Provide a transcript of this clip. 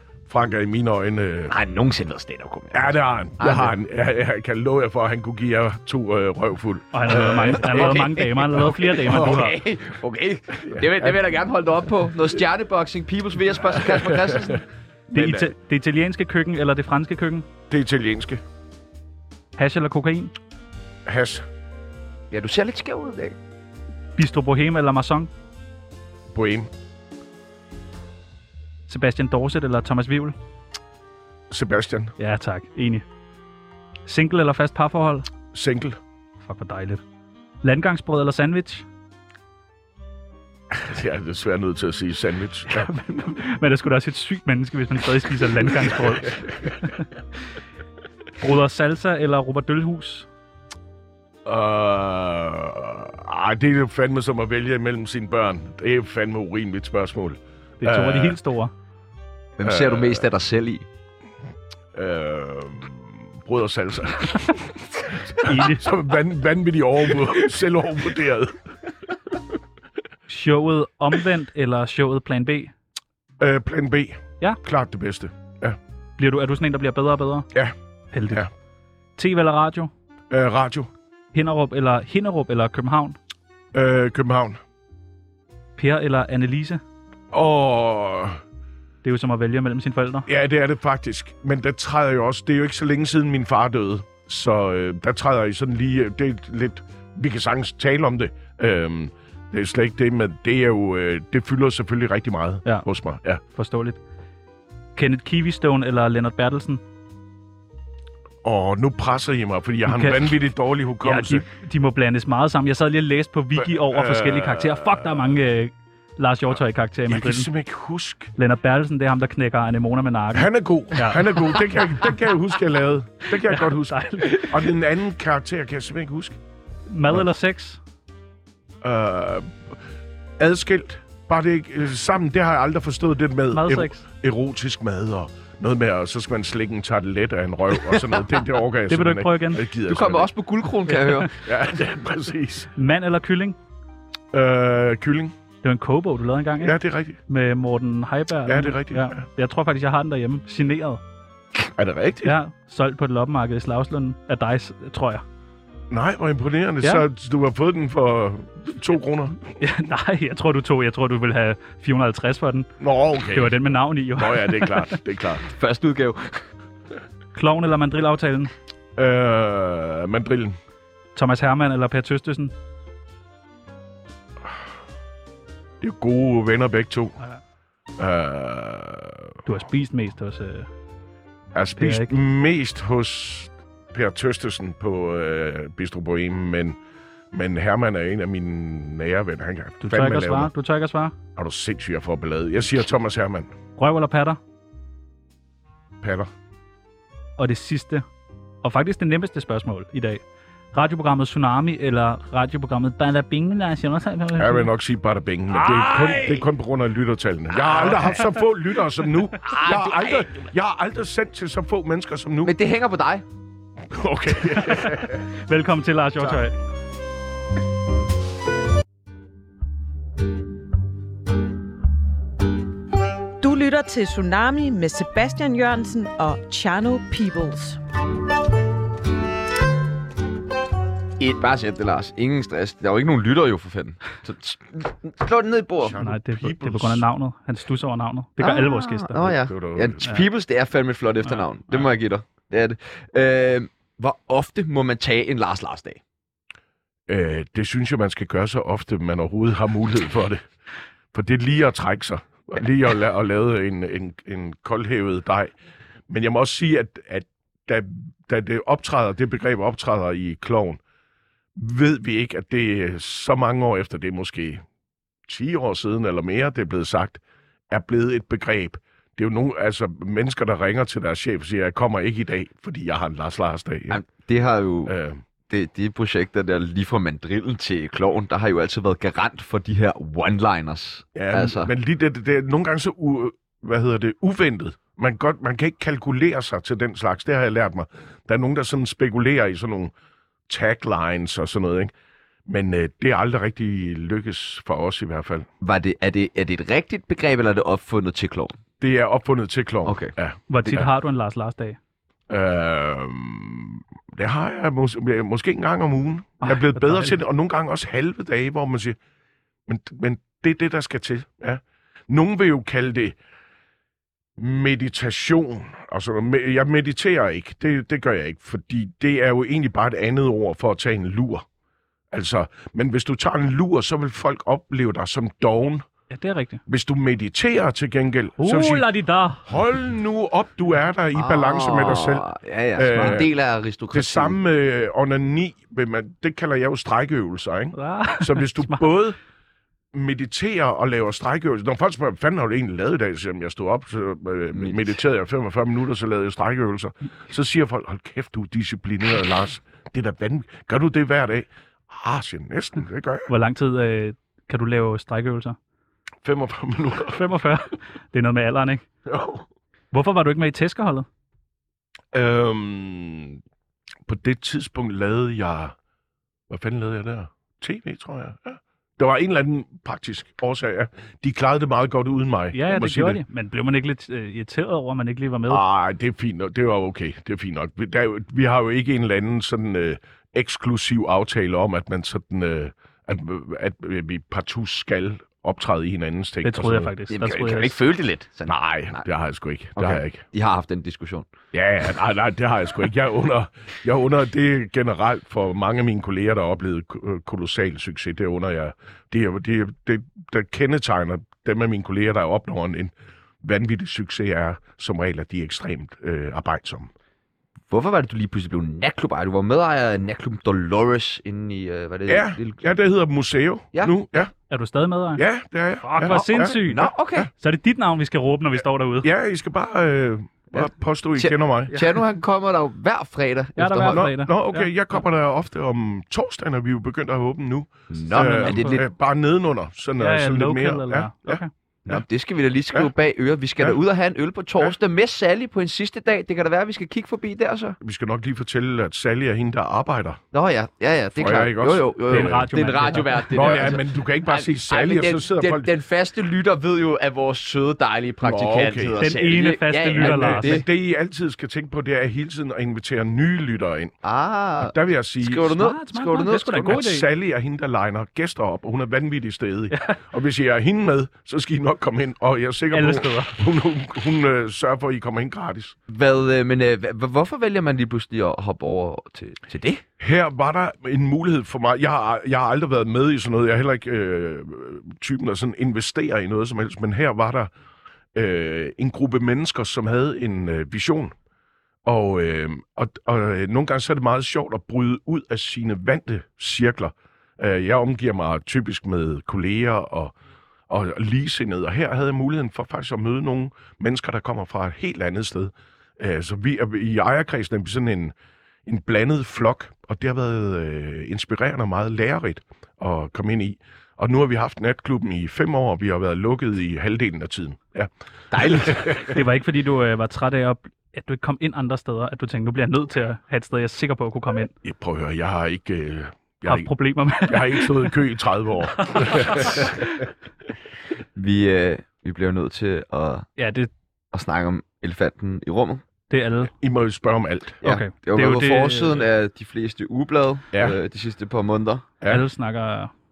Frank er i mine øjne... Øh, Har han nogensinde været stand-up-komiker? ja, det har han. Ej, Det har han. Jeg, jeg kan love jer for, at han kunne give jer to øh, røvfuld. Og han har lavet mange, han har lavet mange damer. Han har lavet flere damer, end du har. Okay, okay. Det vil, det vil jeg da gerne holde dig op på. Noget stjerneboxing, Peoples vs. Kasper Christensen. Det, ita- det italienske køkken eller det franske køkken? Det italienske. Hash eller kokain? Has. Ja, du ser lidt skæv ud i dag. Bistro Boheme eller Marson? Bohem. Sebastian Dorset eller Thomas Vivl? Sebastian. Ja, tak. Enig. Single eller fast parforhold? Single. Fuck, hvor dejligt. Landgangsbrød eller sandwich? Jeg er desværre nødt til at sige sandwich. Ja. Men det skulle da også et sygt menneske, hvis man stadig spiser landgangsbrød. Bruder Salsa eller Robert Dølhus? Uh, ej, det er jo fandme som at vælge imellem sine børn. Det er fandme urimeligt spørgsmål. Det er to af de Øh. helt store. Hvem ser du mest af dig selv i? Uh, brød og salsa. Enig. Som van, vanvittigt overvur- selv overvurderet. Showet omvendt eller showet plan B? Uh, plan B. Ja. Klart det bedste. Bliver du, er du sådan en, der bliver bedre og bedre? Ja. Heldigt. Ja. TV eller radio? Uh, radio. Hinderup eller, Hinderup eller København? Uh, København. Per eller Annelise? Og... Det er jo som at vælge mellem sine forældre. Ja, det er det faktisk. Men der træder jo også... Det er jo ikke så længe siden, min far døde. øh, Så øh, der træder I sådan lige... Det er lidt... Vi kan sagtens tale om det. Øhm, Det er slet ikke det, men det er jo... Øh, det fylder selvfølgelig rigtig meget Ja. ja. hos mig. Ja. Forståeligt. Kenneth Kivistone eller Leonard Bertelsen? Og nu presser I mig, fordi jeg har en kan- vanvittigt dårlig Ja, hukommelse. de, de må blandes meget sammen. Jeg sad lige og læste på Wiki over øh, forskellige karakterer. Fuck, der er mange øh, Lars Hjortøj-karakterer i jeg kan mandrillen. simpelthen ikke huske. Lennart Bertelsen, det er ham, der knækker anemoner med nakken. Han er god. Ja. Han er god. Det kan, jeg, det kan jeg huske, jeg lavede. Det kan jeg ja, godt huske. dejligt. Og den anden karakter kan jeg simpelthen ikke huske. Mad eller sex? Øh, adskilt. Bare det ikke øh, sammen. Det har jeg aldrig forstået det med Madsex. erotisk mad og noget med, og så skal man slikke en tartelet af en røv og sådan noget. Det, det overgår jeg Det vil du ikke simpelthen prøve igen? Det gider Du jeg kommer simpelthen også på guldkron, kan jeg høre. ikke. Ja, ja, præcis. Mand eller kylling? Øh, kylling. Det var en kogebog, du lavede engang, ikke? Ja, det er rigtigt. Med Morten Heiberg. Ja, det er rigtigt, ja. Jeg tror faktisk, jeg har den derhjemme. Signeret. Er det rigtigt? Ja, solgt på et loppemarked i Slagslund af dig, tror jeg. Nej, hvor imponerende. Ja. Ja. Så du har fået den for to kroner. Ja, nej, jeg tror, du tog. Jeg tror, du ville have 450 for den. Nå, okay. Det var den med navn i, jo. Nå ja, det er klart. Det er klart. Første udgave. Kloven eller mandrilaftalen? Øh, mandrillen. Thomas Hermann eller Per Tøstesen? Det er jo gode venner begge to. Ja. Øh, Du har spist mest hos... Øh... jeg spiste ikke- mest hos Per Tøstesen på øh, Bistro Boheme, men, men Herman er en af mine nære venner. Han kan Du tør ikke fandme at lave svare? noget. Du tør ikke at svare? Er du sindssyg, jeg får ballade? Jeg siger Thomas Herman. Røv eller patter? Patter. Og det sidste, og faktisk det nemmeste spørgsmål i dag. Radioprogrammet Tsunami eller radioprogrammet Bada Bing med Lars Jonathan? Jeg vil nok sige bare bingen, men det er, kun, det er kun på grund af lyttertallene. Jeg har aldrig haft så få lyttere som nu. Jeg har aldrig, jeg har aldrig sendt til så få mennesker som nu. Men det hænger på dig. Okay. Velkommen til, Lars Hjortøj. Du lytter til Tsunami med Sebastian Jørgensen og Chano Peoples. Et, bare sæt det, Lars. Ingen stress. Der er jo ikke nogen lytter jo, for fanden. Så s- slå det ned i bordet. Nej, det er, på, det er på grund af navnet. Han stusser over navnet. Det gør ah, alle vores gæster. Nå ja. Det var da ja underligt. Peoples, det er fandme et flot efternavn. Det må jeg give dig. Det er det. Øh, hvor ofte må man tage en Lars Lars dag? Øh, det synes jeg, man skal gøre så ofte, man overhovedet har mulighed for det. For det er lige at trække sig. Og lige at, la- at lave en, en, en koldhævet dej. Men jeg må også sige, at, at da, da det optræder, det begreb optræder i kloven, ved vi ikke, at det er så mange år efter, det er måske 10 år siden eller mere, det er blevet sagt, er blevet et begreb. Det er jo nogle altså, mennesker, der ringer til deres chef og siger, jeg kommer ikke i dag, fordi jeg har en Lars Lars dag. Jamen, det har jo... Øh, det, de projekter der, lige fra mandrillen til kloven, der har jo altid været garant for de her one-liners. Ja, altså. men lige det, det, det er nogle gange så u, hvad hedder det, uventet. Man, godt, man kan ikke kalkulere sig til den slags. Det har jeg lært mig. Der er nogen, der sådan spekulerer i sådan nogle taglines og sådan noget, ikke? Men øh, det er aldrig rigtig lykkes for os i hvert fald. Var det, er, det, er det et rigtigt begreb, eller er det opfundet til kloven? Det er opfundet til kloven. Okay. Ja. Hvor tit har du en Lars Lars dag? Øh, det har jeg mås- ja, måske en gang om ugen. Ej, jeg er blevet hvor bedre dejligt. til det, og nogle gange også halve dage, hvor man siger, men, men det er det, der skal til. Ja. Nogen vil jo kalde det meditation. Altså, me- jeg mediterer ikke, det, det gør jeg ikke, fordi det er jo egentlig bare et andet ord for at tage en lur. Altså, men hvis du tager en lur, så vil folk opleve dig som doven. Ja, det er rigtigt. Hvis du mediterer til gengæld, så vil de Uh, sige, la di da. hold nu op, du er der i balance med dig Ah. selv. Ah, Ja, ja. Så øh, Øh, en del af aristokratiet. Det samme med øh, onani, vil man, det kalder jeg jo strækøvelser, ikke? Ah, Så hvis du Smart. både mediterer og laver strækøvelser, når folk spørger, hvad fanden har du egentlig lavet i dag, så siger jeg, jeg stod op, så øh, mediterede jeg 45 minutter, så lavede jeg strækøvelser. Så siger folk, hold kæft, du er disciplineret, Lars. Det er da vanvittigt. Gør du det hver dag? Ah, siger jeg, næsten, det gør jeg. Hvor lang tid øh, kan du lave strækøvelser? 45 minutter. 45. Det er noget med alderen, ikke? Jo. Hvorfor var du ikke med i tæskerholdet? Øhm, på det tidspunkt lavede jeg... Hvad fanden lavede jeg der? TV, tror jeg. Ja. Der var en eller anden praktisk årsag. Ja. De klarede det meget godt uden mig. Ja, ja det gjorde de. Men blev man ikke lidt øh, irriteret over, at man ikke lige var med? Nej, det er fint nok. Det var okay. Det er fint nok. Vi- Der, er jo- vi har jo ikke en eller anden sådan øh, eksklusiv aftale om, at man sådan... Øh, at, at vi partout skal optræde i hinandens ting. Det og troede jeg sådan noget. faktisk. Jamen, Der kan, troede kan jeg man ikke føle det lidt? Sådan. Nej, Nej. nej, det har jeg sgu ikke. Det Okay. har jeg ikke. I har haft den diskussion. Ja, ja, nej, nej, det har jeg sgu ikke. Jeg under, jeg under det generelt for mange af mine kolleger, der har oplevet ko- øh, kolossal succes. Det under jeg. Det, er- det, er- det, der kendetegner dem af mine kolleger, der opnår en, en vanvittig succes, er som regel, at de er ekstremt øh, arbejdsomme. Hvorfor var det, du lige pludselig blev natklubejer? Du var medejer af natklubben Dolores inde i... Øh, hvad det Ja, lille... ja, det hedder Museo Ja. ja. nu. Ja, Er du stadig med, Ej? ja, det er jeg. Fuck, ja, hvor sindssygt. Nå, okay. Så er det dit navn, vi skal råbe, når vi står derude. Ja, I skal bare, øh, bare påstå, I Tja. kender mig. Ja. Chano, han kommer der jo hver fredag hver efterhånden. fredag. Nå, nå, okay, jeg kommer der ofte om torsdagen, og vi er jo begyndt at åbne nu. Nå, Øh, er det lidt... øh, Bare nedenunder, sådan, ja, øh, ja sådan lidt local mere. eller... Ja, ja. Okay. Nå, det skal vi da lige skrive Ja. bag øret. Vi skal Ja. da ud og have en øl på torsdag med Sally på en sidste dag. Det kan da være, at vi skal kigge forbi der så. Vi skal nok lige fortælle, at Sally er hende, der arbejder. Nå ja, ja, ja, det er Får jeg klart. ikke Jo, jo, også? jo, jo. Det er en det er radiovært, en det her. radiovært, det Nå der. ja, altså. men du kan ikke bare sige Sally, men og så den, sidder den, folk... den faste lytter ved jo, at vores søde, dejlige Nå, praktikant okay. hedder Den Sally. ene faste lytter, men Lars. Det. Men Det. det, I altid skal tænke på, det er hele tiden at invitere nye lyttere ind. Ah, Der vil jeg sige, skriver du ned? smart, smart, Skriver du smart. ned? Det er sgu da en Skriver god at du ned? idé. Sally er hende, der legner gæster op, og hun er vanvittig stedig. og hvis I er hende med, så skal I nok komme ind, og jeg er sikker Alle på, steder. hun, hun, hun øh, sørger for, at I kommer ind gratis. Hvad, øh, men øh, hva- hvorfor vælger man lige pludselig at hoppe over til, til det? Her var der en mulighed for mig. Jeg har, jeg har aldrig været med i sådan noget. Jeg er heller ikke øh, typen, der sådan investerer i noget som helst. Men her var der øh, en gruppe mennesker, som havde en øh, vision. Og, øh, og, og øh, nogle gange så er det meget sjovt at bryde ud af sine vante cirkler. Øh, jeg omgiver mig typisk med kolleger og, og ligesindede. Og her havde jeg muligheden for faktisk at møde nogle mennesker, der kommer fra et helt andet sted. Øh, så vi er, i ejerkredsen er vi sådan en en blandet flok, og det har været øh, inspirerende og meget lærerigt at komme ind i. Og nu har vi haft natklubben i fem år, og vi har været lukket i halvdelen af tiden. Ja. Dejligt. Det var ikke, fordi du øh, var træt af, at, at du ikke kom ind andre steder, at du tænkte, nu bliver jeg nødt til at have et sted, jeg er sikker på at kunne komme ind. Jeg, prøv at høre, jeg har ikke... Øh, jeg, Jeg har har ikke, problemer med. jeg har ikke stået i kø i 30 år. vi, øh, vi bliver nødt til at, Ja, det, at snakke om elefanten i rummet. det er alle. I må jo spørge om alt. Ja, Okay. Det øh, var Det er jo jo på det- forsiden af de fleste ugeblade Ja. øh, de sidste par måneder. Ja. Alle snakker...